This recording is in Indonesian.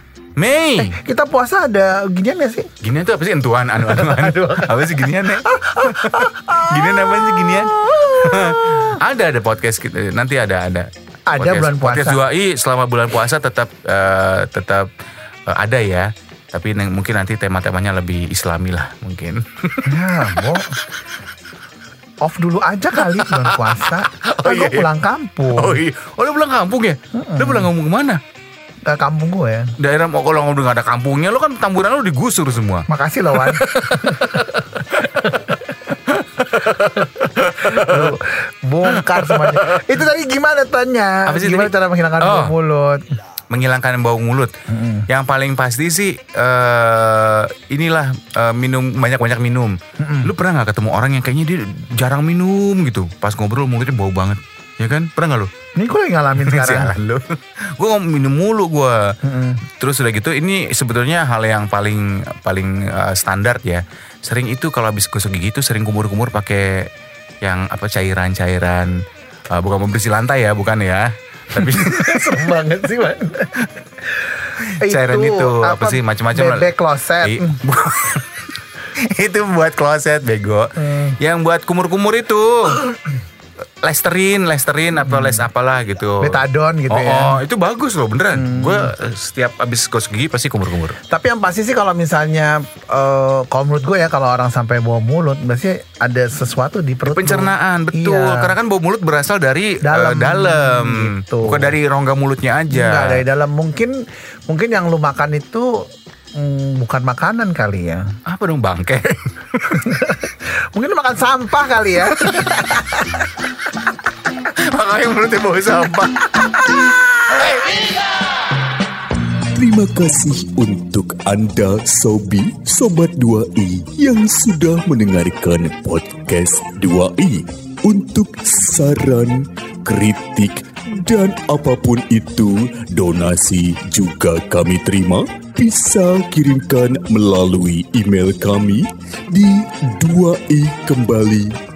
Mei. Kita puasa ada ginian gak sih? Ginian tuh apa sih entuan anu anu anu. apa sih ginian ya? ginian apa sih ginian? ada ada podcast kita nanti ada ada. Ada bulan puasa. Podcast 2i selama bulan puasa tetap eh, tetap eh, ada ya. Tapi neng- mungkin nanti tema-temanya lebih islami lah mungkin. Ya, Bo. Off dulu aja kali bulan puasa. Kan Oh, gue iya, iya. pulang kampung. Oh iya, oh lu pulang kampung ya? Lu pulang kampung kemana? iya. Ke kampung ya. gue. Daerah mau kalau udah gak ada kampungnya, lu kan tamburan lu digusur semua. Makasih loh Wan. Lu bongkar semuanya. Itu tadi gimana tanya? Apa sih gimana tadi? cara menghilangkan Oh. bau mulut? menghilangkan bau mulut. Yang paling pasti sih eh inilah eh, minum banyak-banyak minum. Lu pernah nggak ketemu orang yang kayaknya dia jarang minum gitu? Pas ngobrol mulutnya bau banget. Ya kan? Pernah nggak lu? Ini gue lagi ngalamin sekarang. Sialan lu. gue ngom- minum mulu gue. Terus udah gitu ini sebetulnya hal yang paling paling eh, standar ya. Sering itu kalau habis gosok gigi itu sering kumur-kumur pakai yang apa cairan-cairan eh, bukan membersih lantai ya, bukan ya. Tapi Serem banget sih Wan. cairan itu apa, sih macam-macam lah. Bebek kloset. I- itu buat kloset bego Hmm. yang buat kumur-kumur itu Lesterin, Lesterin apa les apalah gitu. Betadon Hmm. gitu oh, ya. Hmm. oh, itu bagus loh beneran. Gue setiap abis gosok gigi pasti kumur-kumur. Tapi yang pasti sih kalau misalnya eh, kalau menurut gue ya kalau orang sampai bau mulut pasti ada sesuatu di perut. lu. Pencernaan betul. Iya. Karena kan bau mulut berasal dari Dalam, eh, dalam. gitu. bukan dari rongga mulutnya aja. Enggak dari dalam mungkin mungkin yang lu makan itu mm, bukan makanan kali ya. Apa dong bangke? Mungkin lu makan sampah kali ya. Makanya mulutnya bau sampah. Terima kasih untuk Anda Sobi Sobat 2i yang sudah mendengarkan podcast 2i. Untuk saran, kritik, dan apapun itu, donasi juga kami terima. Bisa kirimkan melalui email kami di 2i kembali